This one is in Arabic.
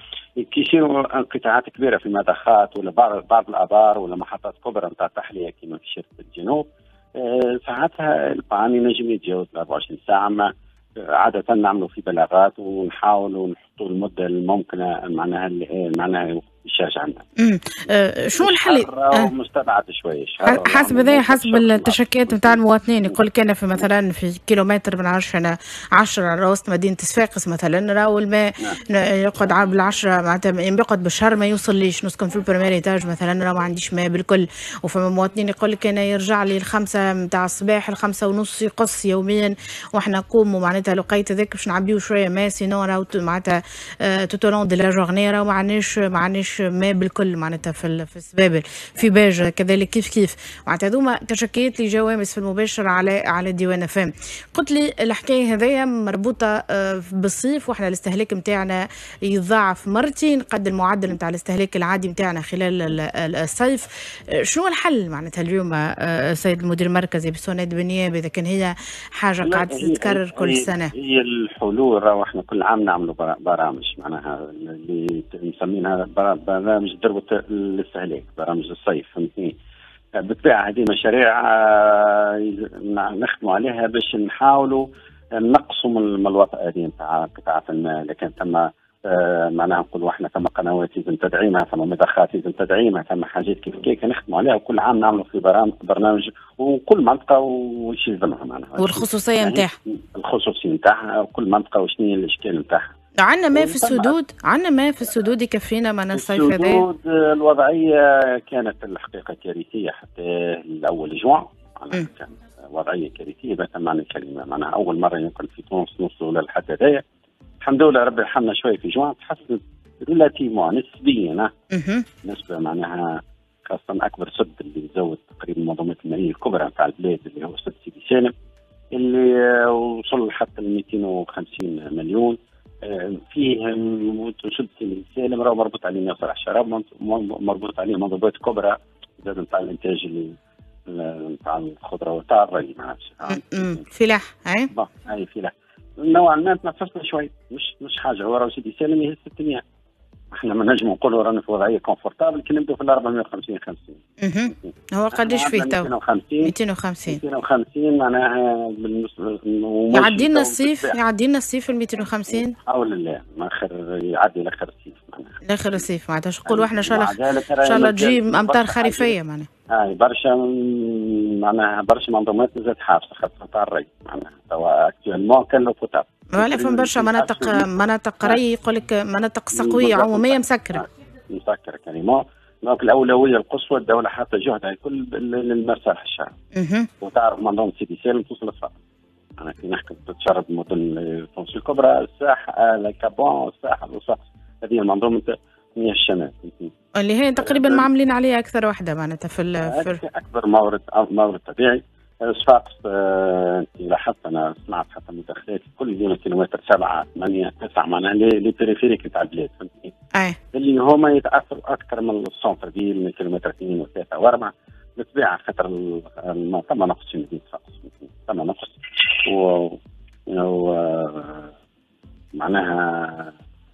كي يصيروا انقطاعات كبيرة في المضخات ولا بعض بعض الآبار ولا محطات كبرى نتاع تحلية كما في شركة الجنوب. آه، ساعتها البعاني نجم يتجاوز 24 ساعة ما عادة نعملوا في بلاغات ونحاولوا نحطوا المدة الممكنة معناها معناها الشاشه عندنا. امم أه شو الحل؟ أه. مستبعد شوي حسب ذا حسب التشكيات نتاع المواطنين. يقول لك أنا في مثلا في كيلومتر من عشرة أنا 10 على وسط مدينة صفاقس مثلا راهو الماء نعم. يقعد على بالعشرة معناتها يقعد بالشهر ما يوصل ليش؟ نسكن في البريمير إيتاج مثلا راه ما عنديش ماء بالكل. وفما مواطنين يقول لك أنا يرجع لي الخمسة نتاع الصباح الخمسة ونص يقص يوميا. وإحنا نقوموا معناتها لقيت هذاك باش نعبيو شوية ماء سينو راهو معناتها توتولون دي لا جورني راهو ما عندناش ما عندناش ما بالكل معناتها في في السبابل في باجه كذلك كيف كيف. معناتها هذوما تشكيات لي جوامس في المباشر على على ديوان فام قلت لي الحكاية هذيا مربوطة آه، بالصيف وإحنا الاستهلاك نتاعنا يضاعف مرتين قد المعدل نتاع الاستهلاك العادي نتاعنا خلال الصيف. آه، شنو الحل معناتها اليوم السيد آه، المدير المركزي بسوناد بالنيابه إذا كان هي حاجة قاعدة تتكرر كل سنة. هي الحلول راهو إحنا كل عام نعملوا برامج. معناها اللي مسمينها برنامج ضربة الاستهلاك برامج الصيف فهمتني؟ بالطبيعة هذه مشاريع آه، نخدموا عليها باش نحاولوا نقصوا من الوطأة هذه نتاع قطاع الماء لكن ثم آه، معناها نقول إحنا ثم قنوات لازم تدعيمها ثم مضخات لازم تدعيمها ثم حاجات كيف كيف نخدموا عليها وكل عام نعملوا في برامج برنامج وكل منطقة وش يلزمها معناها. والخصوصية نتاعها. يعني الخصوصية نتاعها وكل منطقة وشنو هي الإشكال نتاعها. عندنا ما في السدود عندنا ما في السدود يكفينا من الصيف هذا. السدود الوضعية كانت الحقيقة كارثية حتى الأول جوع كانت وضعية كارثية بات معنى الكلمة معناها أول مرة يمكن في تونس نوصلوا للحد هذايا الحمد لله ربي رحمنا شوية في جوع تحسنت ريلاتيفمون نسبيا نسبة معناها خاصة أكبر سد اللي يزود تقريبا المنظومات المائيه الكبرى نتاع البلاد اللي هو سد سيدي سالم اللي وصل حتى ل 250 مليون. فيه سد سيدي سالم راه مربوط عليه ناصر الشراب مربوط عليه منظومات كبرى. زاد نتاع الإنتاج اللي نتاع الخضرة وتاع الري ما عادش فلاح أي؟ أي فلاح. نوعا ما تنفسنا شوي. مش مش حاجة. هو راه سيدي سالم يهز 600 إحنا ما نجموا نقولوا رانا في وضعية كونفورتابل كي نبداو في ال 450 50 هو قداش فيه تو؟ 250 250 250 معناها يعدي لنا الصيف؟ يعدي لنا الصيف ال 250 حول الله ما اخر يعدي لآخر الصيف معناها. لآخر الصيف معناتها نقولوا إحنا إن شاء الله إن شاء الله تجي أمطار خريفية معناها. اي برشا معناها برشا منظومات زاد حابسه خاصه تاع الري معناها. توا اكتوالمون كان فوتاب ولا فما برشا مناطق مناطق ري يقول لك مناطق سقوية عمومية مسكرة. مسكرة كريمون دونك الأولوية القصوى الدولة حاطة جهدها الكل للمصالح الشعب. وتعرف منظومه سيدي سالم توصل الصفر أنا كي نحكي تشرب المدن تونسي الكبرى الساحة كابون الساحة الوسط هذه المنظومه مياه الشمال. اللي هي تقريبا معاملين عليها أكثر واحدة معناتها في, في أكبر مورد مورد طبيعي. صفاقس انت لاحظت أنا سمعت حتى مداخلات كل يوم كيلومتر سبعة ثمانية تسعة معناها لي نتاع البلاد فهمتني؟ اللي هما يتأثروا أكثر من السونتر فيل من كيلومتر اثنين وثلاثة وأربعة بالطبيعة خاطر ثم نقص في مدينه صفاقس ثم نقص. و, و... معناها